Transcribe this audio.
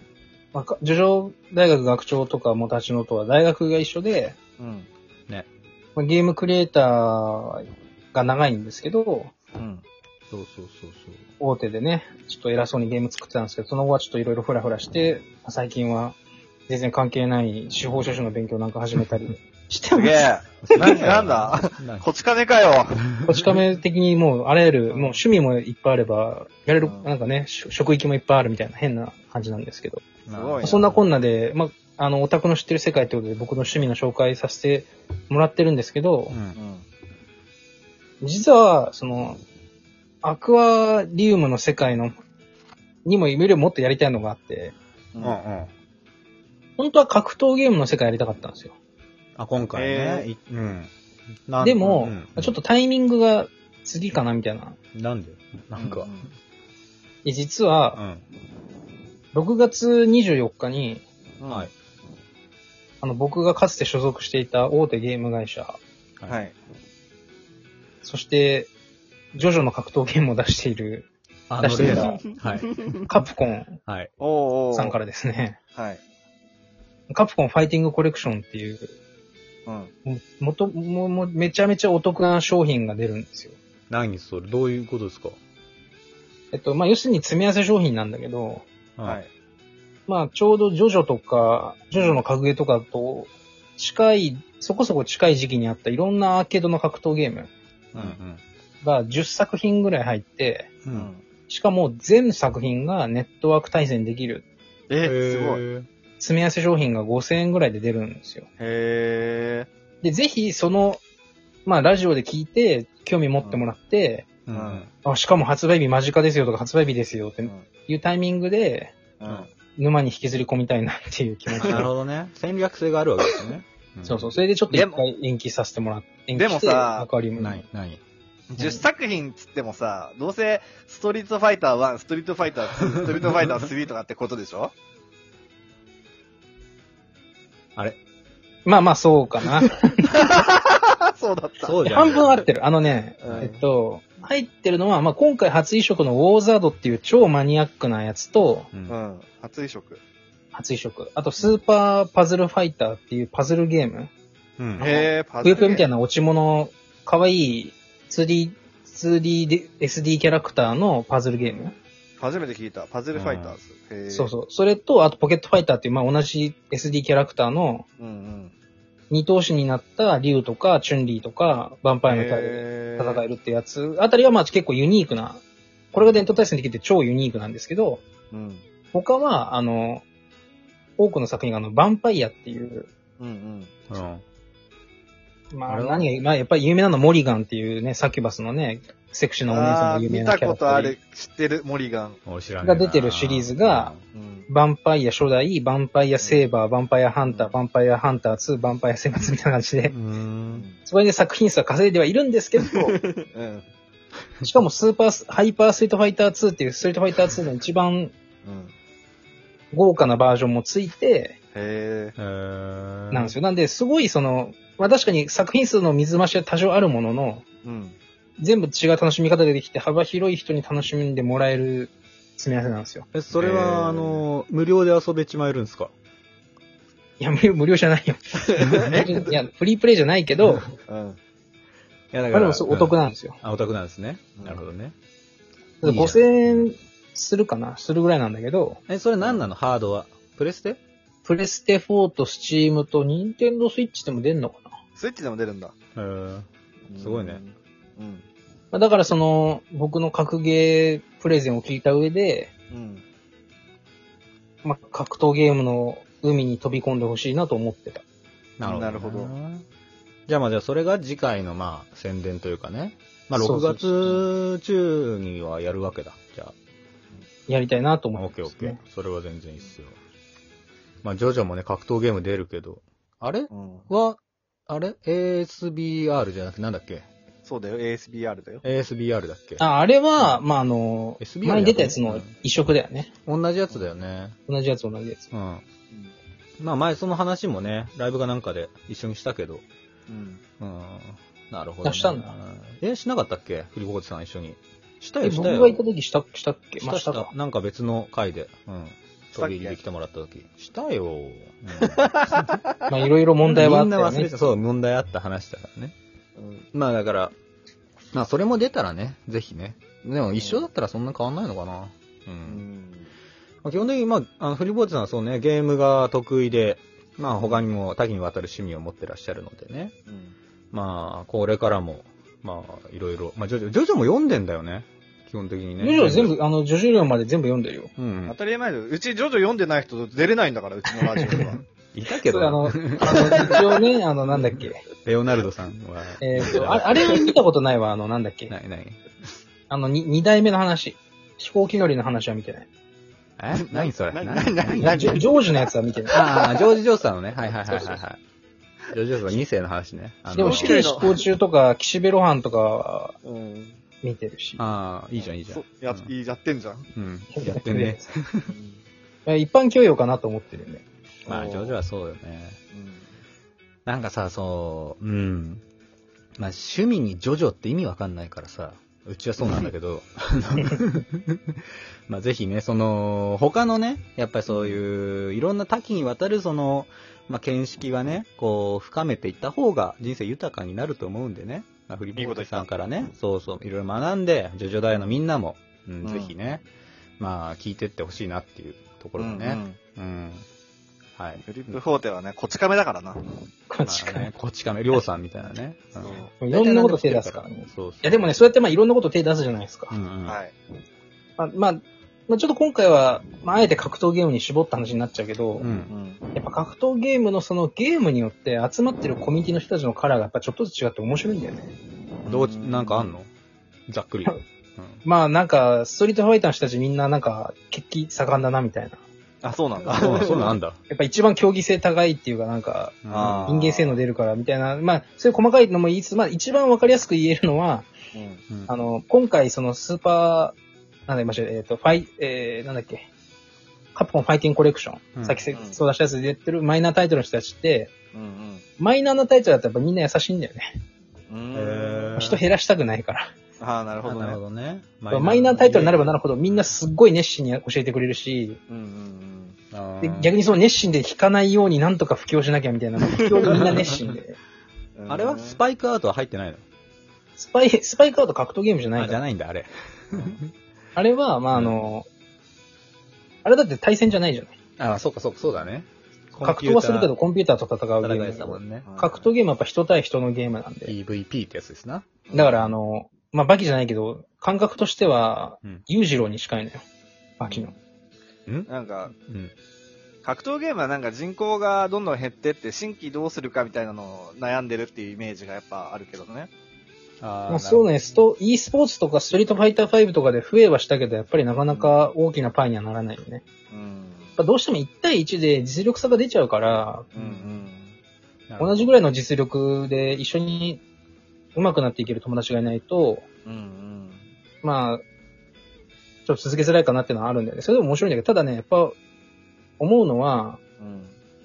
まあ、かジョジョ大学学長とかもたちのとは大学が一緒で、うん。まあゲームクリエイターが長いんですけど、うん。そうそうそうそう。大手でね、ちょっと偉そうにゲーム作ってたんですけど、その後はちょっといろいろフラフラして、最近は全然関係ない司法書士の勉強なんか始めた りしてすげます。え。ななんだなんこち亀かよ。こち亀的にもうあらゆる、もう趣味もいっぱいあれば、やれるう、んなんかね、し職域もいっぱいあるみたいな変な感じなんですけど。すごいそんなこんんなで、まあ、あの、オタクの知ってる世界ということで僕の趣味の紹介させてもらってるんですけどう、んう。ん。実は、その、アクアリウムの世界の、にもいろいろもっとやりたいのがあって、うん。ん。本当は格闘ゲームの世界やりたかったんですよ。あ、今回えね。いうん。なんでも、ちょっと。とタイミングが次かなみたいな。なんでなんうか。で実うは、ん。 6月24日に、うんはい。。あの、僕がかつて所属していた大手ゲーム会社、はいい。そして、ジョジョの格闘ゲームを出しているあ出のしてレるーダー。はい。カプコンはい。おうおうさんからですね、はい。カプコンファイティングコレクションっていう、うん。ももとも、も、めちゃめちゃお得な商品が出るんですよ。何それどういうことですかえっと、まあ、要するに詰め合わせ商品なんだけど、はい。。まあ、ちょうどジョジョとか、ジョジョの格ゲーとかと近い、そこそこ近い時期にあったいろんなアーケードの格闘ゲームうんうん。が10作品ぐらい入って、う。うんん。しかも全作品がネットワーク対戦できる、え、すごい。へへー。詰め合わせ商品が5000円ぐらいで出るんですよ。え。で、ぜひその、まあ、ラジオで聞いて、興味持ってもらって、うんううんん。あ、しかも発売日間近ですよとか発売日ですよっうてん。いうタイミングで、うん。沼に引きずり込みたいなっていう気 持ちなるほどね。戦略性があるわけですね。んそうそう。それでちょっと一回延期させてもらって、延期でもさアクアリウムにない、ない。 10作品っつってもさ、どうせ、ストリートファイター1、ストリートファイター2、ストリートファイター3とかってことでしょ あれまあまあ、そうかな。あ、そうだった。そうじゃん。半分合ってる。あのね、うんえっと、入ってるのは、まあ、今回初移植のウォーザードっていう超マニアックなやつと、う。うんん。初移植。初移植。あと、スーパーパズルファイターっていうパズルゲーム。うん。へえ、パぷよぷよみたいな。な落ち物、かわいい 2D、2D で SD キャラクターのパズルゲーム。初めて聞いた。パズルファイターズ。へえ。そうそう。それと、あと、ポケットファイターっていう、まあ、同じ SD キャラクターのう。うん二頭身になったリュウとかチュンリーとか、ヴァンうパん。イアのタイでへー戦えるってやつ、あたりはまあ結構ユニークな、これが伝統対戦できて超ユニークなんですけど、うん。他は、あの、多くの作品があの、ヴァンパイアっていう、うんうん。うん。まああ、れは何が、まあ、やっぱり有名なのはモリガンっていうね、サキュバスのね、セクシーなお姉さんあのー有名見なたキャラこクとタあーる。知ってる、モリガン。俺知らねえなが出てるシリーズが、うん。ヴァンパイア初代、ヴァンパイアセーバー、ヴァンパイアハンター、ヴァンパイアハンター2、ヴァンパイア選抜みたいな感じう。で、 うんん。それで作品数は稼いではいるんですけ ど、うん。しかもスーパース、ハイパーストリートファイター2っていうストリートファイター2の一番うん。豪華なバージョンもついて、へえ。へーなんですよ。なんで、すごいその、まあ確かに作品数の水増しは多少あるものの、うん。全部違う楽しみ方でできて、幅広い人に楽しんでもらえる詰め合わせなんですよ。え、それへーは、あの、無料で遊べちまえるんですかいや、無料、無料じゃないよ。 いや、フリープレイじゃないけど、うん。いや、だまあでもそうお得なんですよ。あ、お得なんですね。うんなるほどね。うん5000円するかなするぐらいなんだけど、え、それ何なのハードは。プレステプレステ4と Steam と Nintendo Switch でも出んのかなスイッチでも出るんだ。へーすごいねうん。まあだからその、僕の格ゲープレゼンを聞いた上で、うん。まあ、格闘ゲームの海に飛び込んでほしいなと思ってた。なるほど。なるほど。じゃあまあじゃあそれが次回のまあ宣伝というかね。まあそう6そう月中にはやるわけだ。じゃあ。やりたいなとまあ思オっッてケーますオッね、ケー。それは全然いいっすよ。まあジョジョもね、格闘ゲーム出るけど。あれうん。は、あれ ?ASBR じゃなくてなんだっけそうだよ、ASBR だよ。 ?ASBR だっけあ、あれは、まあ、あの、 SBI 前に出たやつの移植だよね。同じやつだよね。同じやつ同じやつ。うん。まあ前その話もね、ライブかなんかで一緒にしたけど。うん。うん。なるほど、ね。あしたんだえ、しなかったっけフリボーテさん一緒に。したえよ、し僕たよ。が行った時した、したっけしたしかた。。なんか別の回で。うん。した飛っけび入りで来てもらった時。したよ。うんまあ、いろいろ問題はあったよみんな忘ねれて。た。そう、問題あった話だからね。うん。まあだから、まあそれも出たらね、ぜひね。でも一緒だったらそんな変わんないのかな。うう。んん。まあ基本的に、まあ、あのフリーボーテさんはそうね、ゲームが得意で、まあ他にも多岐にわたる趣味を持ってらっしゃるのでね。うん。まあ、これからも、まあ、いろいろ。まあ、ジョジョ、ジョジョも読んでんだよね。基本的にね。徐々に全部、あの、徐々量まで全部読んでるよ。うん。う当ん。たり前だよ。うち、ジョジョ読んでない人出れないんだから、うちのラジオでは。いたけそどう、あの、あの、一応ね、あの、なんだっけ。レオナルドさんは。え っ、と、ああれは見たことないわ、あの、なんだっけ。ないない。あの、に二代目の話。飛行機乗りの話は見てない。え何それなななジョジョージのやつは見てない。ああ、ジョージ・ジョースさんのね。はいはいはいはいそうはい。ジョージ・ジョースさん2世の話ね。あでのも、死飛行刑機乗り執行中とか、岸辺露伴とかはうん。見てるし。ああ、いいじゃんいいじゃんそ。やう、んいいやってんじゃん。うん。やって んね。え一般教養かなと思ってるよね。まあ、ジョージはそうよね。なんかさ、そう、うん。まあ、趣味にジョジョって意味わかんないからさ、うちはそうなんだけ ど、あのまあ、ぜひね、その、他のね、やっぱりそういう、いろんな多岐にわたる、その、まあ、見識はね、こう、深めていった方が人生豊かになると思うんでね、まあ、フリポートさんからね、そうそう、いろいろ学んで、ジョジョ大のみんなも、うんうんぜひね、まあ、聞いてってほしいなっていうとこころだね。ね。うん、はい。フリップフォーテはね、こち亀だからな。こっちかまあら。いね、こっち亀、りょうさんみたいなね。うんいろんなこと手出すからねそうそう。や、でもね、そうやってまあいろんなこと手出すじゃないですか。うんうん。はい。まあ、まあ、まあ、ちょっと今回は、まあ、あえて格闘ゲームに絞った話になっちゃうけど、う。うんん。やっぱ格闘ゲームのそのゲームによって集まってるコミュニティの人たちのカラーがやっぱちょっとずつ違って面白いんだよね。どう、なんかあんのざっくり。うんまあなんか、ストリートファイターの人たちみんななんか、血気盛んだなみたいな。あ、そうなんだ。 そうそうなんだ。やっぱ一番競技性高いっていうか、なんか、あー人間性の出るからみたいな、まあ、そういう細かいのも言いつつ、まあ、一番わかりやすく言えるのは、うん。うんあの、今回、そのスーパー、なんだ言いましょう、えっ、と、ファイ、えー、なんだっけ、カプコンファイティングコレクション、うんさっきせそう出したやつで言ってるマイナータイトルの人たちって、うんマイナーなタイトルだとやっぱみんな優しいんだよね。うん。へー人減らしたくないから。ああ、なるほどなねる。ほどね。マイナータイトルになればなるるほど、みんなすっごい熱心に教えてくれるし、うんうんほで逆にその熱心で弾かないようになんとか布教しなきゃみたいな、布教でみんな熱心で。うん。あれはスパイクアウトは入ってないのスパイ、スパイカード格闘ゲームじゃないあかじゃら。ないんだ、あれ。あれは、まあ、あの、あれだって対戦じゃないじゃない。あ、そうか、そうか、そうだね。格闘はするけど、コンピューターと戦うゲ戦ーいムだもんね。格闘ゲームはやっぱ人対人のゲームなんで。 PVP ってやつですな。だから、あの、まあ、バキじゃないけど、感覚としてはうん、裕次郎に近いのよ。バキの。うんなんか、うん。格闘ゲームはなんか人口がどんどん減ってって、新規どうするかみたいなのを悩んでるっていうイメージがやっぱあるけどね。あまあ、そうね。ね、スト、e スポーツとかストリートファイター5とかで増えはしたけど、やっぱりなかなか大きなパイにはならないよね。うん。やっぱどうしても1対1で実力差が出ちゃうから、うんうん。同じぐらいの実力で一緒に上手くなっていける友達がいないと、うんうん。まあ、ちょっと続けづらいかなってのはあるんだよね。それでも面白いんだけど、ただね、やっぱ思うのは、うん。